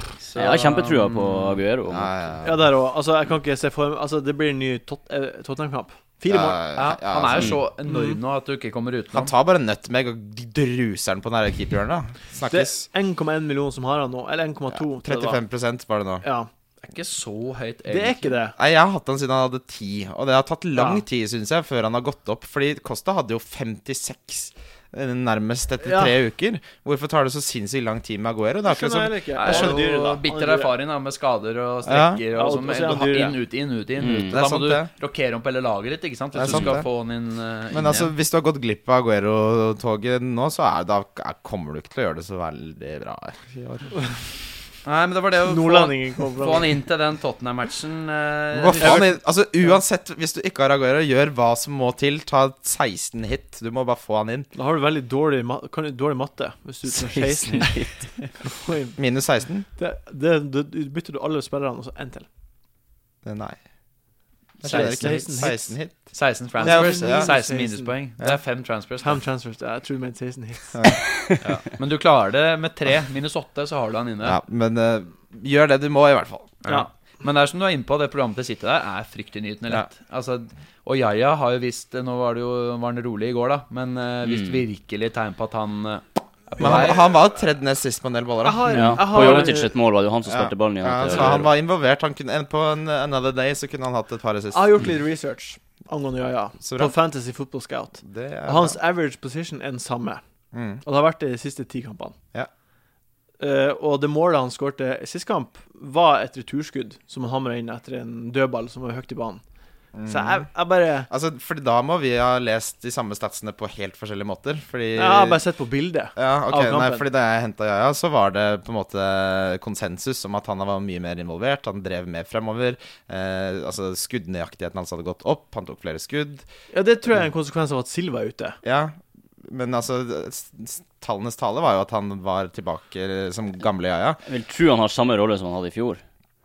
Så- Jeg har kjempetrua på Aguero. ja, ja, ja. Ja, der òg. Altså, jeg kan ikke se for meg Altså, det blir en ny Tot eh, Tottenham-kamp. Fire mål. ja, mm. Han er jo altså, så enorm nå at du ikke kommer utenom. Han tar bare nutmeg og druser den på nære keeperhjørnet. da. Det Snakkes. er 1,1 million som har han nå. Eller 1,2. tror jeg det var. 35 var det nå. Ja. Det er ikke så høyt, Det er ikke det. Nei, Jeg har hatt han siden han hadde ti, og det har tatt lang Ja. tid, syns jeg, før han har gått opp. Fordi Costa hadde jo 56 eh, nærmest etter Ja. tre uker. Hvorfor tar det så sinnssykt lang tid med Aguero? Det er akkurat som heller ikke. Jeg Han er skjønner dyr, da. jo Han er bitter dyr. erfaring da, med skader og Ja. Mm, strekker Ja, og og- og sånn. så men er Du han har dyr, ja. inn, ut, inn, ut, inn. ut. Det er Da må sant, du det. rokere om på hele laget ditt ikke sant? Det er hvis du sant, skal det. få han inn, eh, inn Men altså, igjen. hvis du har gått glipp av Aguero-toget nå, så er, da er, kommer du ikke til å gjøre det så veldig bra i år. Nei, men det var det å få, Nordlendingen kom få fram. han inn til den Tottenham-matchen. eh, Hva faen, er- altså Uansett, hvis du ikke har Aguero, gjør hva som må til. Ta 16 hit. Du må bare få han inn. Da har du veldig dårlig, ma kan du, dårlig matte. Hvis du tar 16 poeng. Minus 16? Det, det, det, du bytter du alle spillerne, og så én til. Eh, Nei. Jeg skjønner ikke. 16 hit. 16 hit. 16 transfers, Ja, ja. 16 minuspoeng. Det er fem transfers. Fem transfers. Jeg tror du mente 16 hits. Ja. Men du klarer det med tre. Minus åtte, så har du han inne. Ja, men eh, gjør det du må, i hvert fall. Ja. Men det er som du er inne på, det programmet til City der er fryktelig nytende lett. Altså, og Yaya har jo visst Nå var, det jo, var han rolig i går, da, men uh, visst virkelig tegn på at han eh, er på Mm. Men han, vei. han var jo tredje nest sist på en del baller. Jeg Da. har, Ja. jeg På har Jovetic sitt mål var det jo han som spilte ballen Ja, igjen. så han var involvert. Han kunne, på en, another day så kunne han hatt et par assist. Jeg har gjort litt research angående Jaja Så på bra. Fantasy Football Scout. Det er Og hans average position er den samme. Mm. Og det har vært det de siste ti kampene. Ja. Eh, og det målet han skårte sist kamp, var et returskudd som han hamra inn etter en dødball som var høyt i banen. Så Mm. jeg, jeg bare Jeg mm. Altså, fordi da må vi ha lest de samme statsene på helt forskjellige måter. Fordi har bare sett på bildet. Ja, av ok, nei, kampen. fordi Da jeg henta Jaja, så var det på en måte konsensus om at han var mye mer involvert. Han drev mer fremover. Eh, altså Skuddnøyaktigheten hans hadde gått opp. Han tok flere skudd. Ja, Det tror jeg er en konsekvens av at Silva er ute. Ja, Men altså s- s- tallenes tale var jo at han var tilbake eh, som gamle Jaja. Jeg vil tro han har samme rolle som han hadde i fjor.